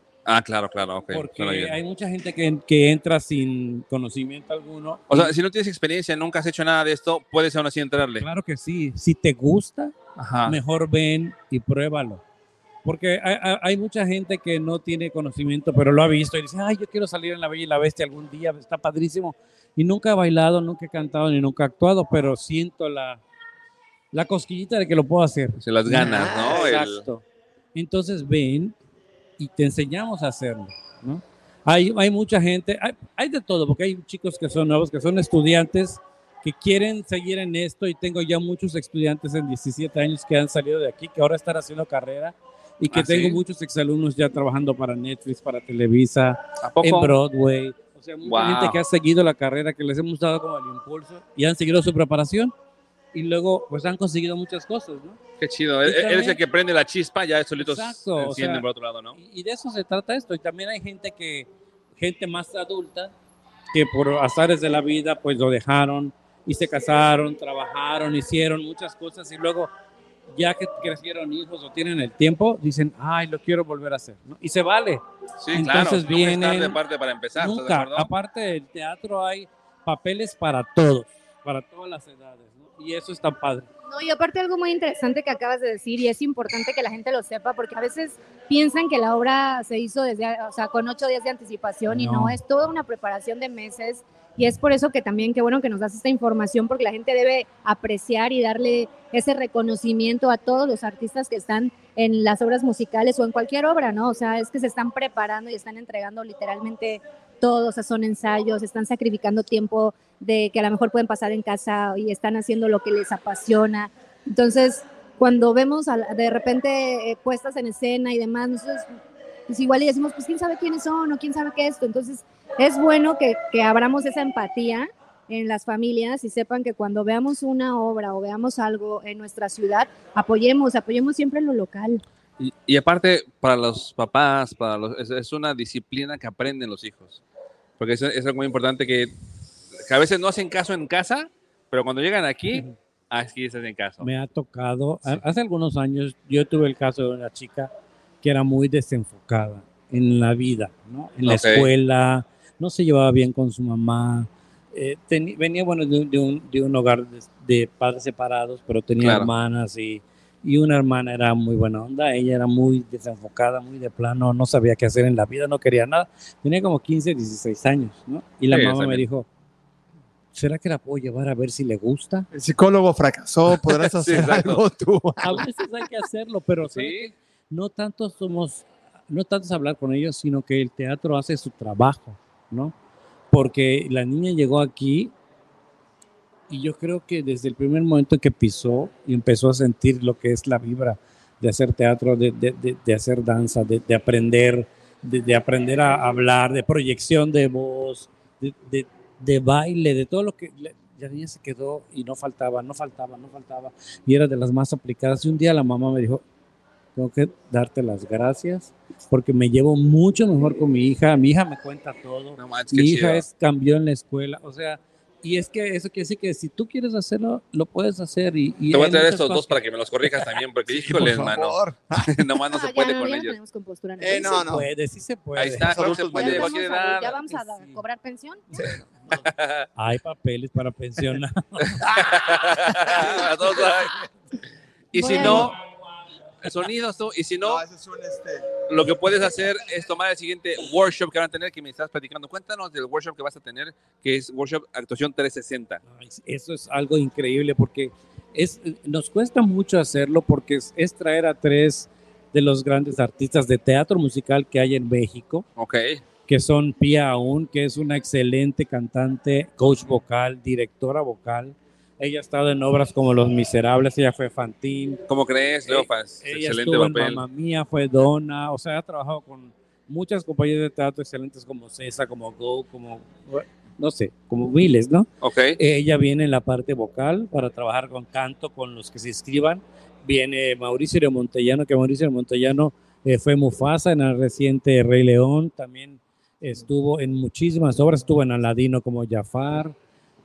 Ah, claro, claro. ok. Porque Suena bien. hay mucha gente que, que entra sin conocimiento alguno. O sea, si no tienes experiencia, nunca has hecho nada de esto, puedes aún así entrarle. claro que sí, si te gusta, Ajá. mejor ven y pruébalo. Porque hay, hay- hay mucha gente que no tiene conocimiento, pero lo ha visto y dice, ay, yo quiero salir en La Bella y la Bestia algún día, está padrísimo. Y nunca ha bailado, nunca ha cantado, ni nunca ha actuado, pero siento la, la cosquillita de que lo puedo hacer. Se las ganas, pues, ¿no? El- Exacto. Entonces ven y te enseñamos a hacerlo, ¿no? Hay, hay mucha gente, hay, hay de todo, porque hay chicos que son nuevos, que son estudiantes, que quieren seguir en esto y tengo ya muchos estudiantes en 17 años que han salido de aquí, que ahora están haciendo carrera y que Ah, tengo ¿sí? muchos exalumnos ya trabajando para Netflix, para Televisa, ¿A en poco? Broadway. O sea, mucha Wow. gente que ha seguido la carrera, que les hemos dado como el impulso y han seguido su preparación y luego pues han conseguido muchas cosas, ¿no? Qué chido. Y E- Eres también- el que prende la chispa, ya solitos Exacto, o encienden sea, por otro lado, ¿no? Y y de eso se trata esto. Y también hay gente que, gente más adulta, que por azares de la vida, pues lo dejaron y se casaron, trabajaron, hicieron muchas cosas y luego, ya que crecieron hijos o tienen el tiempo, dicen, ay, lo quiero volver a hacer. ¿no? Y se vale. Sí, entonces claro. Nunca es tarde vienen- parte para empezar, ¿estás de Nunca. acuerdo? Aparte del teatro hay papeles para todos, para todas las edades. ¿no? Y eso está padre. No, y aparte algo muy interesante que acabas de decir y es importante que la gente lo sepa porque a veces piensan que la obra se hizo desde, o sea, con ocho días de anticipación y no, No. es toda una preparación de meses y es por eso que también qué bueno que nos das esta información porque la gente debe apreciar y darle ese reconocimiento a todos los artistas que están en las obras musicales o en cualquier obra, ¿no? O sea, es que se están preparando y están entregando literalmente todo, o sea, son ensayos, están sacrificando tiempo de que a lo mejor pueden pasar en casa y están haciendo lo que les apasiona. Entonces, cuando vemos a la- de repente eh, puestas en escena y demás, nosotros pues igual y decimos, pues quién sabe quiénes son o quién sabe qué es esto. Entonces, es bueno que, que abramos esa empatía en las familias y sepan que cuando veamos una obra o veamos algo en nuestra ciudad, apoyemos, apoyemos siempre lo local. Y, y aparte, para los papás, para los, es, es una disciplina que aprenden los hijos. Porque eso, eso es algo muy importante que, que a veces no hacen caso en casa, pero cuando llegan aquí, aquí se hacen caso. Me ha tocado, a- hace algunos años yo tuve el caso de una chica que era muy desenfocada en la vida, ¿no? En la Ok. escuela, no se llevaba bien con su mamá, eh, teni- venía, bueno, de, un- de un, de un hogar de, de padres separados, pero tenía Claro. hermanas y, y una hermana era muy buena onda, ella era muy desenfocada, muy de plano, no sabía qué hacer en la vida, no quería nada, tenía como 15, 16 años, ¿no? Y la Sí, mamá me exactamente. dijo, ¿será que la puedo llevar a ver si le gusta? El psicólogo fracasó, podrás hacer exacto. algo tú. A veces hay que hacerlo, pero ¿sabes Sí, no tanto somos, no tanto es hablar con ellos, sino que el teatro hace su trabajo, ¿no? Porque la niña llegó aquí y yo creo que desde el primer momento que pisó y empezó a sentir lo que es la vibra de hacer teatro, de, de- de- de hacer danza, de, de aprender, de, de aprender a hablar, de proyección de voz, de, de- de baile, de todo lo que... le- la niña se quedó y no faltaba, no faltaba, no faltaba. Y era de las más aplicadas. Y un día la mamá me dijo, tengo que darte las gracias porque me llevo mucho mejor con mi hija. Mi hija me cuenta todo. no manches, qué Mi hija chido. es, cambió en la escuela. O sea, y es que eso quiere decir que si tú quieres hacerlo, lo puedes hacer. Y, y Te voy a hay traer muchas estos dos cosas para que me los corrijas también, porque Por híjoles, mano, favor. nomás no se Ah, ya puede no, con ya no ellos. tenemos compostura. ¿no? Eh, que no, se puede, sí se puede. Ahí está, pues, claro que se adultos puede, de ya, vamos cualquier a, edad. pues, ya vamos a Sí. cobrar pensión. ¿ya? Hay papeles para pensionar. A todos, ay. y si Bueno. no, sonidos tú, y si no, ese es un este. lo que puedes hacer es tomar el siguiente workshop que van a tener que me estás platicando. Cuéntanos del workshop que vas a tener, que es workshop actuación 360. Ay, Eso es algo increíble porque es, nos cuesta mucho hacerlo porque es, es traer a tres de los grandes artistas de teatro musical que hay en México, Ok, que son Pia Aún, que es una excelente cantante, coach vocal, directora vocal. Ella ha estado en obras como Los Miserables, ella fue Fantine, ¿cómo crees, Eh, Leofas? ella Excelente estuvo papel. en Mamma Mía, fue Donna, o sea, ha trabajado con muchas compañías de teatro excelentes como César, como Go, como, no sé, como miles, ¿no? Ok, Ella viene en la parte vocal para trabajar con canto, con los que se inscriban. Viene Mauricio de Montellano, que Mauricio de Montellano eh, fue Mufasa en el reciente Rey León. También estuvo en muchísimas obras, estuvo en Aladino como Jafar.